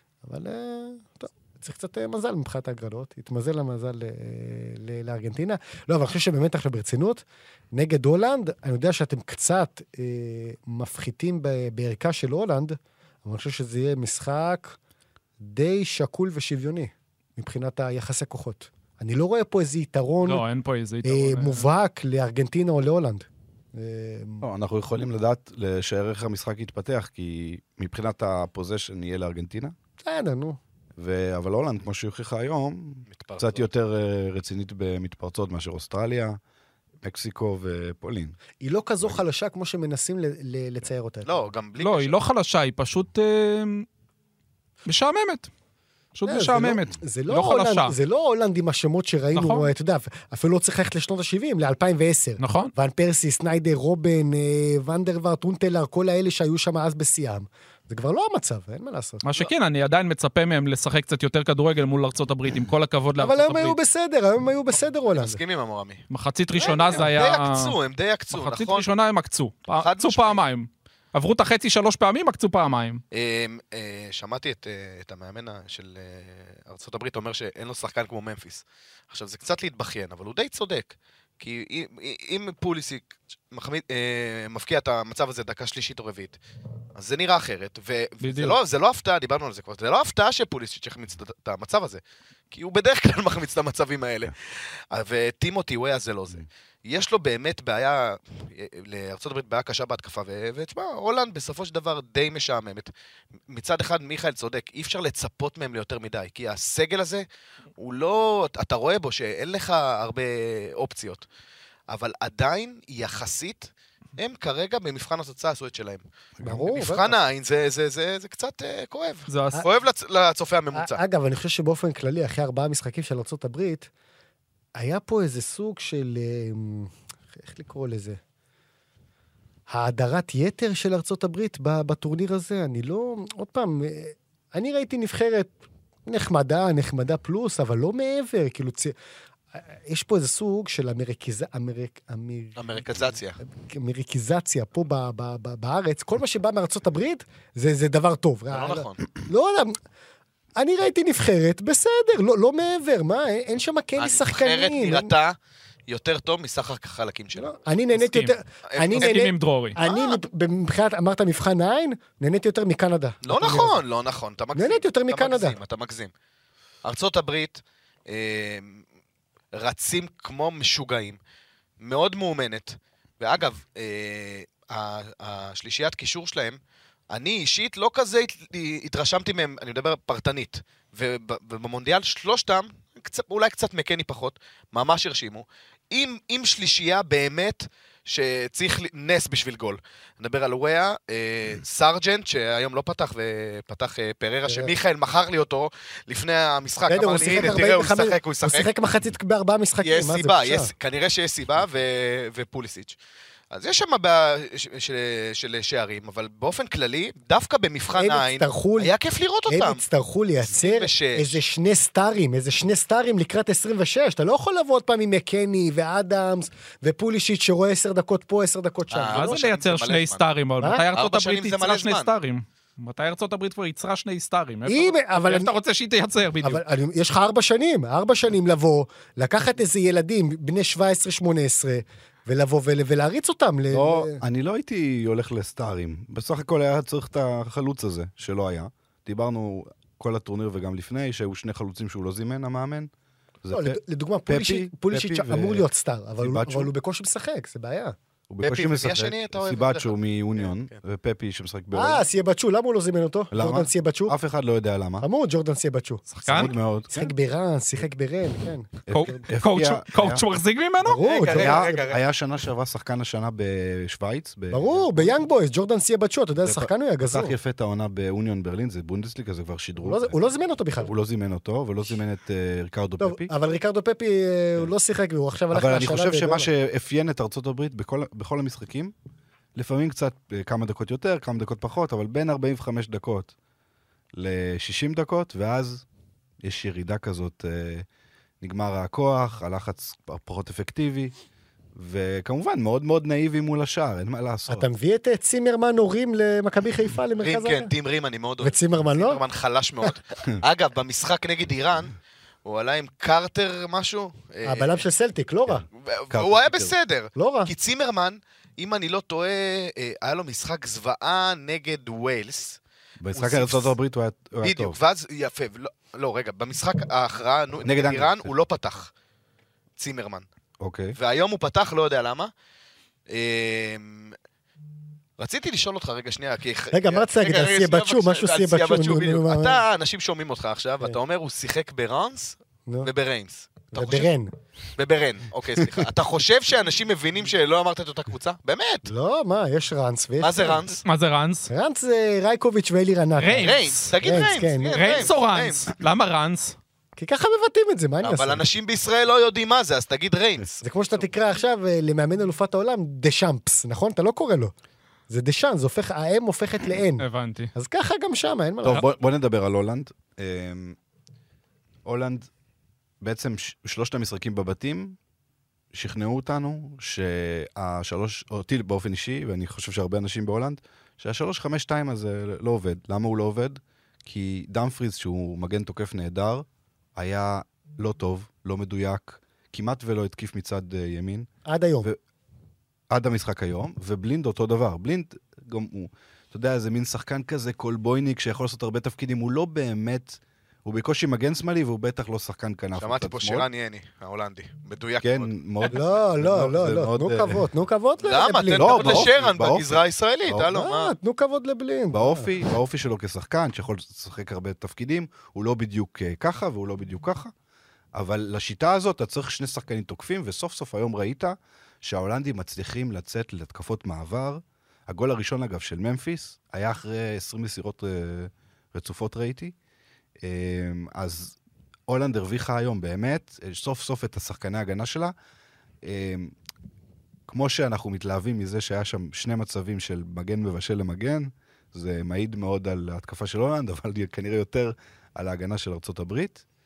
אבל אה, טוב, צריך קצת אה, מזל מבחינת ההגרלות. התמזל המזל אה, ל- לארגנטינה. לא, אבל אני חושב שבאמת עכשיו ברצינות, נגד הולנד, אני יודע שאתם קצת אה, מפחיתים ב- בערכה של הולנד, אבל אני חושב שזה יהיה משחק די שקול ושוויוני מבחינת היחסי כוחות. אני לא רואה פה איזה יתרון לא, אין פה איזה אה, יתרון. מובהק לארגנטינה או להולנד. אה, לא, אנחנו יכולים לדעת, לשער איך המשחק יתפתח, כי מבחינת הפוזיישן יהיה לארגנטינה, בסדר, נו. ו... אבל הולנד, כמו שהיא הוכיחה היום, מתפרצות. קצת יותר אה, רצינית במתפרצות מאשר אוסטרליה, מקסיקו ופולין. היא לא כזו חלשה כמו שמנסים ל- ל- לצייר אותה. לא, גם בלי... לא, קשר. היא לא חלשה, היא פשוט אה, משעממת. פשוט אה, זה משעממת. לא- זה לא לא הולנד, חלשה. זה לא הולנד עם השמות שראינו, אה, נכון. אתה יודע, אפילו לא צריך ללכת לשנות ה-70, ל-2010. נכון. ון פרסי, סניידר, רובן, אה, ונדרווארט, טונטלר, כל האלה שהיו שם אז בשיאם. זה כבר לא המצב, אין מה לעשות. מה שכן, אני עדיין מצפה מהם לשחק קצת יותר כדורגל מול ארצות הברית, עם כל הכבוד לארצות אבל היום היו הברית. בסדר, היום היו בסדר הולנד. מסכים עם המורמי. מחצית לא- ראשונה זה הם היה... די עקצו, הם די עקצו, מחצית נכון? ראשונה הם עקצו. חד עקצו משמעית. פעמיים. עברו את החצי שלוש פעמים, עקצו פעמיים. אה, אה, שמעתי את, אה, את המאמן ה- של אה, ארצות הברית אומר שאין לו שחקן כמו ממפיס. עכשיו, זה קצת להתבכיין, אבל הוא די צודק. כי אם, אם פוליסיק מחמיד, אה, מפקיע את המצב הזה דקה שלישית או רביעית, אז זה נראה אחרת. ו- וזה בדיוק. לא, זה לא הפתעה, דיברנו על זה כבר, זה לא הפתעה שפוליסיק החמיץ את- את המצב הזה. כי הוא בדרך כלל מחמיץ את המצבים האלה. אה, וטימותי וויה זה לא זה. יש לו באמת בעיה, אה, לארה"ב בעיה קשה בהתקפה, ו- ותשמע, הולנד בסופו של דבר די משעממת. מצד אחד, מיכאל צודק, אי אפשר לצפות מהם ליותר מדי, כי הסגל הזה, הוא לא, אתה רואה בו שאין לך הרבה אופציות, אבל עדיין, יחסית, הם כרגע במבחן התוצאה עשו את שלהם. ברור. מבחן בטח. העין זה, זה, זה, זה קצת אה, כואב. זה הס- כואב לצ- לצופה הממוצע. אה, אגב, אני חושב שבאופן כללי, אחרי ארבעה משחקים של ארה"ב, היה פה איזה סוג של, אמ, איך לקרוא לזה? האדרת יתר של ארה"ב ב- בטורניר הזה. אני לא, עוד פעם, אה, אני ראיתי נבחרת נחמדה, נחמדה פלוס, אבל לא מעבר. כאילו, צי... אה, יש פה איזה סוג של אמריקז... אמריק... אמריק... אמריקזציה. אה, אמריקיזציה פה ב- ב- ב- בארץ. כל מה שבא מארצות הברית זה, זה דבר טוב. זה לא נכון. לא יודע, אני ראיתי נבחרת, בסדר, לא, לא מעבר, מה, אין, אין שם אה, כן הנבחרת שחקנים. נראתה יותר טוב מסך החלקים שלה. לא, אני נהניתי מסכים. יותר, הם אני מסכים נהנה- עם דרורי. אני אה. מב- מבחינת, אמרת מבחן העין, נהניתי יותר מקנדה. לא נכון, לא נכון, אתה מגזים. נהניתי יותר אתה מקנדה. מגזים, אתה מגזים. ארצות הברית אה, רצים כמו משוגעים, מאוד מאומנת, ואגב, אה, ה- השלישיית קישור שלהם, אני אישית לא כזה הת- התרשמתי מהם, אני מדבר פרטנית, וב- ובמונדיאל שלושתם, קצת, אולי קצת מקני פחות, ממש הרשימו, עם, עם שלישייה באמת שצריך ל- נס בשביל גול. נדבר על וויה, אה, סרג'נט, שהיום לא פתח, ופתח אה, פררה, שמיכאל מכר לי אותו לפני המשחק, בסדר, אמר הוא לי, שיחק הנה, תראה, הוא 45, ישחק, הוא הוא ישחק. שיחק מחצית בארבעה משחקים, יש מה זה, סיבה, בושה. יש, כנראה שיש סיבה, ו, ופוליסיץ'. אז יש שם בעיה ש- של, של שערים, אבל באופן כללי, דווקא במבחן הם העין, יצטרכו- היה כיף לראות הם אותם. יצטרכו לייצר 26. איזה שני סטארים, איזה שני סטארים לקראת 26. אתה לא יכול לבוא עוד פעם עם מקני ואדמס ופולישיט שרואה עשר דקות פה, עשר דקות שם. אה, זה מה לא- זה ארבע שנים לייצר זה מלא שני זמן. סטארים? אה? אבל מתי ארצות ארבע שנים הברית זה מלא ייצרה שני זמן. סטארים? מתי ארצות הברית כבר ייצרה שני סטארים? איפה- אם- אבל איפה אני- אתה רוצה שהיא תייצר בדיוק? אבל אני, יש לך ארבע שנים, ארבע שנים לבוא, לקחת איזה ילדים בני 17-18, ולבוא ול, ולהריץ אותם. ל, לא, ל- אני לא הייתי הולך לסטארים. בסך הכל היה צריך את החלוץ הזה, שלא היה. דיברנו כל הטורניר וגם לפני, שהיו שני חלוצים שהוא לא זימן, המאמן. זה לא, פ- לד- לדוגמה, פפי- פולישיץ' פולישיץ' פפי ו- אמור להיות סטאר, אבל, הוא- סיבצ'ו. אבל הוא בקושי משחק, זה בעיה. הוא פפי בקושי מביא משחק, השני, אתה אוהב סיבת בדרך שהוא כלל. מיוניון, כן, כן. ופפי שמשחק באור. אה, סייבצ'ו, למה הוא לא זימן אותו? למה? ג'ורדן סייבצ'ו? אף כן. אחד לא יודע למה. כן? חמוד, ג'ורדן סייבצ'ו. שחקן? חמוד מאוד. שיחק ברן, שיחק ברן, כן. קו- הפקיע- קואוצ'- היה- קואוצ' מחזיק לא, ממנו? ברור, רגע, ג'ורדן- היה- רגע, רגע. היה שנה שעברה שחקן השנה בשוויץ. ב- ברור, ביאנג בויז, ג'ורדן סייבצ'ו, אתה יודע איזה זה שחקן הוא היה גזור. פתח יפה את העונה באוניון ברלין, זה בונדסליגה, זה כבר הוא שידרו. לא- את זה. הוא לא זימן אותו בכלל. הוא לא זימן אותו, ולא זימן את אה, ריקרדו טוב, פפי. כן. אבל ריקרדו פפי, אה, הוא לא שיחק, והוא עכשיו הלך אבל להשאלה. אני חושב בדולר. שמה שאפיין את ארצות הברית בכל, בכל המשחקים, לפעמים קצת אה, כמה דקות יותר, כמה דקות פחות, אבל בין 45 דקות ל-60 דקות, ואז יש ירידה כזאת, אה, נגמר הכוח, הלחץ כבר פחות אפקטיבי, וכמובן, מאוד מאוד נאיבי מול השאר, אין מה לעשות. אתה מביא את אה, צימרמן הורים למכבי חיפה, רים, למרכז כן, טים רים, אני מאוד אוהב. וצימרמן לא? צימרמן חלש מאוד. אגב, במשחק נגד איראן, הוא עלה עם קרטר משהו. אה, הבלם של סלטיק, לא רע, ו- קרטר הוא היה בדיוק. אה. בסדר. לא רע. כי צימרמן, אם אני לא טועה, אה, היה לו משחק זוועה נגד ווילס. הוא במשחק זיפס. ארצות הברית הוא היה- הוא היה בדיוק, טוב. ואז, יפה, ולא- לא, רגע, במשחק ההכרעה נו- נגד נגד אנגליה, איראן כן. הוא לא פתח. צימרמן. אוקיי. והיום הוא פתח, לא יודע למה. אמ, רציתי לשאול אותך רגע שנייה, כי... רגע, מה רצית להגיד? על רגע, סייבצ'ו, שנייה, בבקשה, משהו על סייבצ'ו, נו, בדיוק. נו, מה- אתה, אנשים שומעים אותך עכשיו, כן. אה. ואתה אומר, הוא שיחק בראנס נו, ובריימס. אתה חושב- וברן. וברן, אוקיי, סליחה. אתה חושב שאנשים מבינים שלא אמרת את אותה קבוצה? באמת. לא, מה, יש ראנס ויש... מה זה ראנס? מה זה ראנס? ראנס זה רייקוביץ' ואלי רנטה. ריי. ריינס, תגיד ריינס, ריינס. כן. כן, ריינס או ראנס? למה ראנס? כי ככה מבטאים את זה, מה אני אעשה? אבל אנשים בישראל לא יודעים מה זה, אז תגיד ריינס. זה כמו שאתה תקרא עכשיו אה, למאמן אלופת העולם, דה שמפס, נכון? אתה לא קורא לו. זה דה שאן, זה הופך, האם הופכת לאן. הבנתי. אז ככה גם שם, אין מה טוב, לעשות. בוא, בוא נדבר על הולנד. אמ, הולנד, בעצם ש- שלושת המשחקים בבתים שכנעו אותנו שהשלוש, אותי באופן אישי, ואני חושב שהרבה אנשים בהולנד, שהשלוש, חמש, שתיים הזה לא עובד. למה הוא לא עובד? כי דמפריז, שהוא מגן תוקף נהדר, היה לא טוב, לא מדויק, כמעט ולא התקיף מצד אה, ימין. עד היום. ו- עד המשחק היום, ובלינד אותו דבר. בלינד גם הוא, אתה יודע, זה מין שחקן כזה קולבויניק שיכול לעשות הרבה תפקידים, הוא לא באמת, הוא בקושי מגן שמאלי והוא בטח לא שחקן כנף. שמעתי מצד פה שמאל. שרן יני, ההולנדי. מדויק כן, מאוד. מאוד. לא, לא, זה לא, לא, מאוד, תנו אה, כבוד, תנו כבוד למה? תן לבלינד. לא, כבוד באופי, לשרן באופי. בגזרה הישראלית, באופי. הלו, מה? אה, תנו כבוד לבלינד. באופי, באופי שלו כשחקן, שיכול לשחק הרבה תפקידים, הוא לא בדיוק אה, ככה והוא לא בדיוק ככה. אבל לשיטה הזאת אתה צריך שני שחקנים תוקפים, וסוף סוף היום ראית שההולנדים מצליחים לצאת להתקפות מעבר. הגול הראשון, אגב, של ממפיס, היה אחרי 20 מסירות אה, רצופות ראיתי. אה, אז הולנד הרוויחה היום באמת, אה, סוף סוף את השחקני ההגנה שלה. אה, כמו שאנחנו מתלהבים מזה שהיה שם שני מצבים של מגן מבשל למגן, זה מעיד מאוד על ההתקפה של הולנד, אבל כנראה יותר על ההגנה של ארצות הברית.